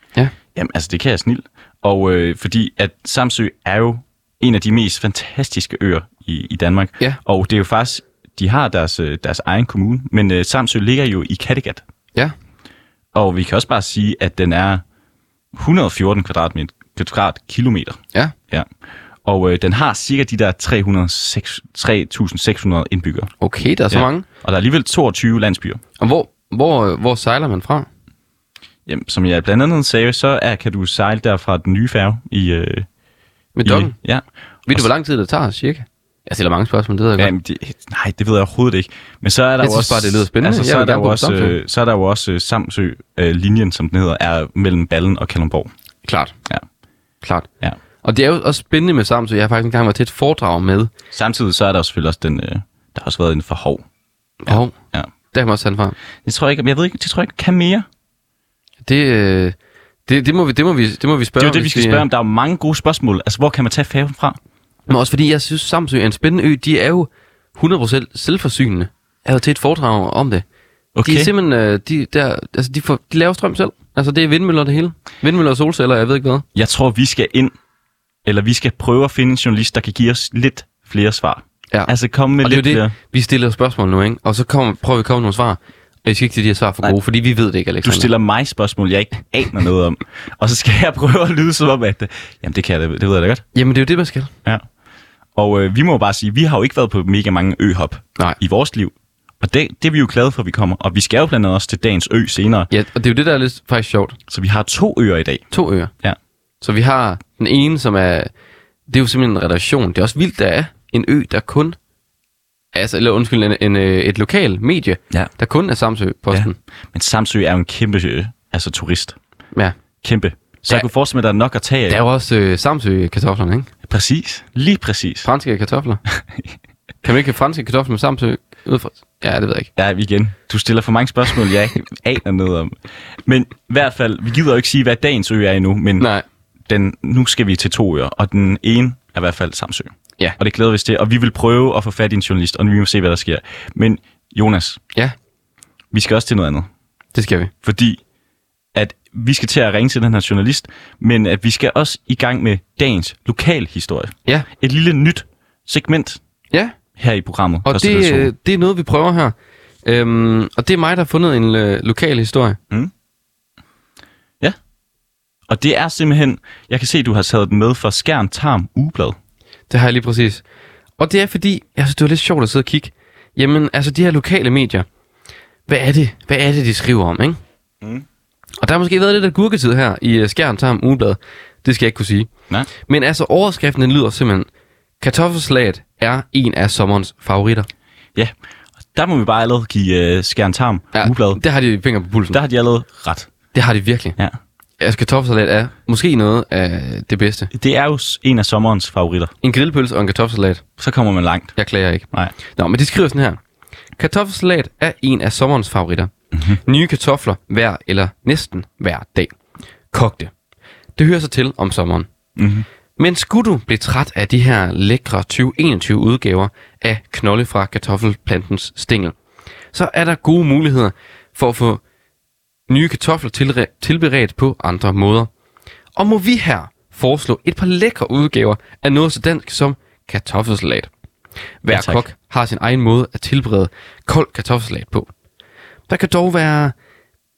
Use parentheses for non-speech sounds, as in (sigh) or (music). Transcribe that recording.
Ja. Jamen, altså, det kan jeg snil. Og øh, fordi at Samsø er jo en af de mest fantastiske øer i, i Danmark. Ja. Og det er jo faktisk, de har deres, øh, deres egen kommune, men øh, Samsø ligger jo i Kattegat. Ja, Og vi kan også bare sige, at den er 114 kvadratmeter, kvadratkilometer. ja. Ja. Og øh, den har cirka de der 306 3.600 indbyggere. Okay, der er så ja. mange. Og der er alligevel 22 landsbyer. Og hvor, hvor, øh, hvor sejler man fra? Jamen, som jeg blandt andet sagde, så er, kan du sejle der fra den nye færge i... Øh, Med i dokken? ja. Ved du, hvor lang tid det tager, cirka? Jeg stiller mange spørgsmål, det ved jeg godt. Jamen, det, nej, det ved jeg overhovedet ikke. Men så er der Jeg jo synes også... bare, det lyder spændende. Altså, Jeg så, vil er der gerne jo bo på også Samsø. øh, så er der jo også øh, Samsø-linjen, som den hedder, er mellem Ballen og Kalundborg. Klart. Ja. Klart. ja. Og det er jo også spændende med Samsø. Jeg har faktisk engang været til et foredrag med. Samtidig så er der jo selvfølgelig også den... Øh, der har også været en for hov. Ja. Og Ja. der kan man også tage den fra. Det tror jeg ikke, jeg ved ikke, det tror jeg ikke kan mere. Det, øh, det, det, må vi, det, må vi, det må vi spørge Det er om, jo det, vi hvis skal spørge om. Der er jo mange gode spørgsmål. Altså, hvor kan man tage færgen fra? Men også fordi, jeg synes, Samsø er en spændende ø. De er jo 100% selvforsynende. Jeg har været til et foredrag om det. De er Okay. simpelthen, øh, de, der, altså, de, får, de laver strøm selv. Altså, det er vindmøller det hele. Vindmøller og solceller, jeg ved ikke hvad. Jeg tror, vi skal ind, eller vi skal prøve at finde en journalist, der kan give os lidt flere svar. Ja. Altså, kom med og lidt det er jo flere. det, vi stiller spørgsmål nu, ikke? Og så kommer, prøver vi at komme med nogle svar. Og jeg skal ikke til de her svar for Nej. gode, fordi vi ved det ikke, Du Alexander. stiller mig spørgsmål, jeg ikke aner noget om. Og så skal jeg prøve at lyde som om, at... øh, Jamen, det kan jeg da, det ved jeg da godt. Jamen, det er jo det, man skal. Ja. Og øh, vi må jo bare sige, vi har jo ikke været på mega mange øhop Nej. i vores liv. Og det, det er vi jo glade for, at vi kommer. Og vi skal jo blandt andet også til dagens ø senere. Ja, og det er jo det, der er lidt faktisk sjovt. Så vi har to øer i dag. To øer. Ja. Så vi har den ene, som er... Det er jo simpelthen en relation. Det er også vildt, der er en ø, der kun... Altså, eller undskyld, en, en, øh, et lokal medie, Ja. der kun er Samsø-posten. Men Samsø er jo en kæmpe øh, altså turist. Ja. ja. Kæmpe. Så Der- jeg kunne forestille mig, at der er nok at tage af. Der er jo også øh, Samsø-kartoflerne, ikke? Præcis. Lige præcis. Franske kartofler. kan man ikke have franske kartofler med Samsø? Ud fra... Ja, det ved jeg ikke. Ja, igen. Du stiller for mange spørgsmål, jeg ikke (laughs) aner noget om. Men i hvert fald, vi gider jo ikke sige, hvad dagens ø er endnu, men Nej. den, nu skal vi til to øer, og den ene er i hvert fald Samsø. Ja. Og det glæder vi os til, og vi vil prøve at få fat i en journalist, og vi må se, hvad der sker. Men Jonas, Ja, vi skal også til noget andet, det skal vi. fordi at vi skal til at ringe til den her journalist, men at vi skal også i gang med dagens lokalhistorie. Ja. Et lille nyt segment Ja, her i programmet. og Costa del det, Sol. øh, det er noget, vi prøver her. Øhm, og det er mig, der har fundet en øh, lokal historie. Og det er simpelthen, jeg kan se, du har taget den med fra Skærn Tarm Ugeblad. Det har jeg lige præcis. Og det er fordi, jeg synes, det var lidt sjovt at sidde og kigge. Jamen, altså de her lokale medier, hvad er det, hvad er det de skriver om, ikke? Mm. Og der har måske været lidt af gurketid her i øh, Skjern Tarm Ugeblad. Det skal jeg ikke kunne sige. Nej. Men altså, overskriften den lyder simpelthen, kartoffelslaget er en af sommerens favoritter. Ja, der må vi bare allerede give uh, Skærn Tarm ja. Ugeblad. der har de fingre på pulsen. Der Der. har de allerede ret. Det har de virkelig. Ja. Altså, kartoffelsalat er måske noget af det bedste. Det er jo s- en af sommerens favoritter. En grillpølse og en kartoffelsalat. Så kommer man langt. Jeg klager ikke. Nej. Nå, men de skriver sådan her. Kartoffelsalat er en af sommerens favoritter. Mm-hmm. Nye kartofler hver eller næsten hver dag. Kogte. Det hører sig til om sommeren. Mm-hmm. Men skulle du blive træt af de her lækre 2021 udgaver af knolde fra kartoffelplantens stængel, så er der gode muligheder for at få nye kartofler tilre- tilberedt på andre måder. Og må vi her foreslå et par lækre udgaver af noget så dansk som kartoffelsalat. Hver Ja, ja, tak. kok har sin egen måde at tilberede kold kartoffelsalat på. Der kan dog være